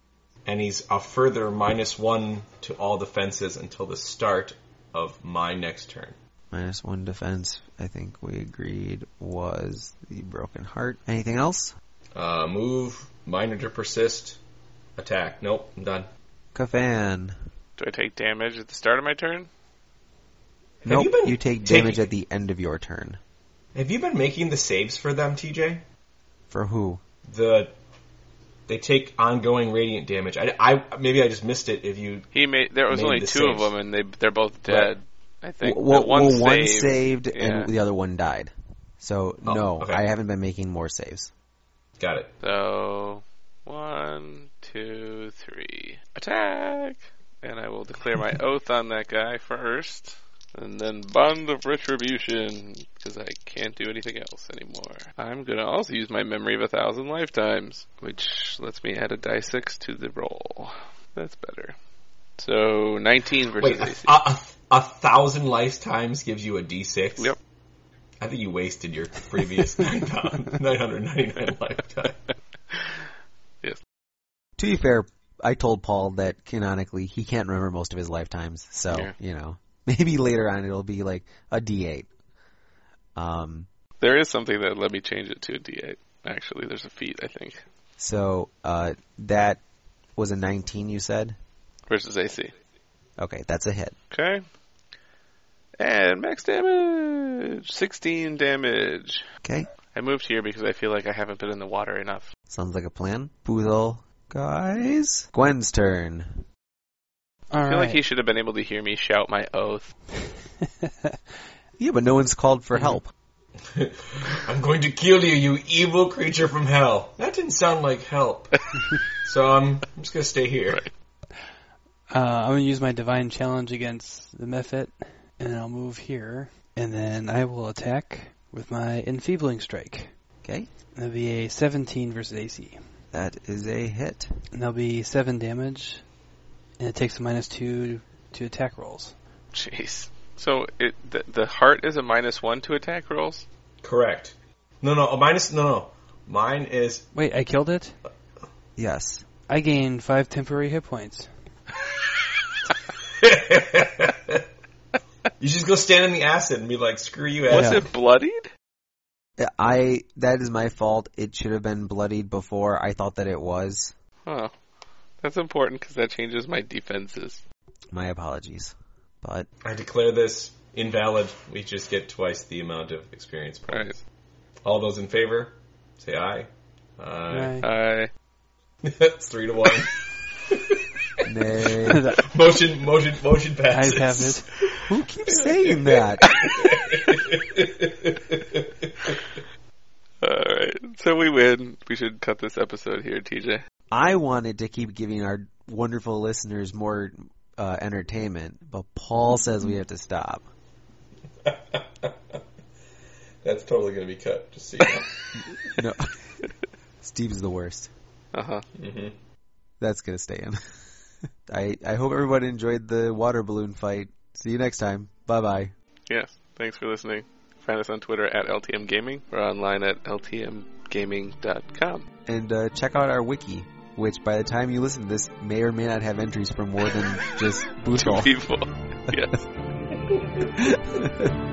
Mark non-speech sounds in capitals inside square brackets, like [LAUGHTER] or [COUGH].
and he's a further minus one to all defenses until the start of my next turn. Minus one defense, I think we agreed, was the broken heart. Anything else? Uh, move, minor to persist, attack. Nope, I'm done. Kafan. Do I take damage at the start of my turn? Nope, you been you take taking- damage at the end of your turn. Have you been making the saves for them, TJ? For who? The they take ongoing radiant damage. I, I maybe I just missed it. If you He made there was Made only the two of saves. them, and they they're both dead. I think Well, The one well, one saved. saved yeah. and the other one died. So, Oh, no, okay. I haven't been making more saves. got it, So one, two, three, attack! And I will declare my oath on that guy first, and then bond of retribution because I can't do anything else anymore. I'm gonna also use my memory of a thousand lifetimes, which lets me add a die six to the roll. That's better. So 19 versus Wait, uh, a, AC. a, a, a thousand lifetimes gives you a d6? Yep. I think you wasted your previous [LAUGHS] 999 lifetime. [LAUGHS] To be fair, I told Paul that canonically he can't remember most of his lifetimes, so Yeah. you know [LAUGHS] maybe later on it'll be like a D8. Um, There is something that let me change it to a D8. Actually, there's a feat I think so uh, that was a 19, you said. versus AC. Okay, that's a hit. Okay. And max damage! 16 damage. Okay, I moved here because I feel like I haven't been in the water enough. sounds like a plan. Boozle, guys. Gwen's turn. All I feel like he [LAUGHS] right. should have been able to hear me shout my oath. [LAUGHS] Yeah, but no one's called for help. I'm going to kill you, you evil creature from hell. That didn't sound like [LAUGHS] help. so I'm, I'm just going to stay here. uh, I'm gonna use my divine challenge against the Mephit, and I'll move here, and then I will attack with my enfeebling strike. Okay, That'll be a 17 versus AC. that is a hit. And that'll be seven damage, and it takes a minus two to attack rolls. Jeez. So it the, the heart is a minus one to attack rolls. Correct. No, no, a minus, no, no. Mine [LAUGHS] is, Wait, I killed it. Yes. I gained five temporary hit points. you just go stand in the acid and be like, screw you, Was acid. it bloodied? I that is my fault. It should have been bloodied before. I thought that it was. Oh, That's important because that changes my defenses. My apologies. But I declare this invalid. We just get twice the amount of experience points. All right. All those in favor, say aye. [LAUGHS] Aye. Right. I That's three to one. [LAUGHS] nay. motion, motion, motion passes. Eyes have it. Who keeps saying that? all right. So we win. We should cut this episode here, TJ. I wanted to keep giving our wonderful listeners more uh, entertainment, but Paul says we have to stop. [LAUGHS] That's totally going to be cut. Just so you know. No. [LAUGHS] Steve's the worst. Uh huh. Mhm. That's gonna stay in. [LAUGHS] I I hope everybody enjoyed the water balloon fight. See you next time. Bye bye. Yes. Thanks for listening. Find us on Twitter at LTM Gaming or online at ltmgaming.com. And uh, check out our wiki, which by the time you listen to this may or may not have entries from more than just Two Boothall. [LAUGHS] people. Yes.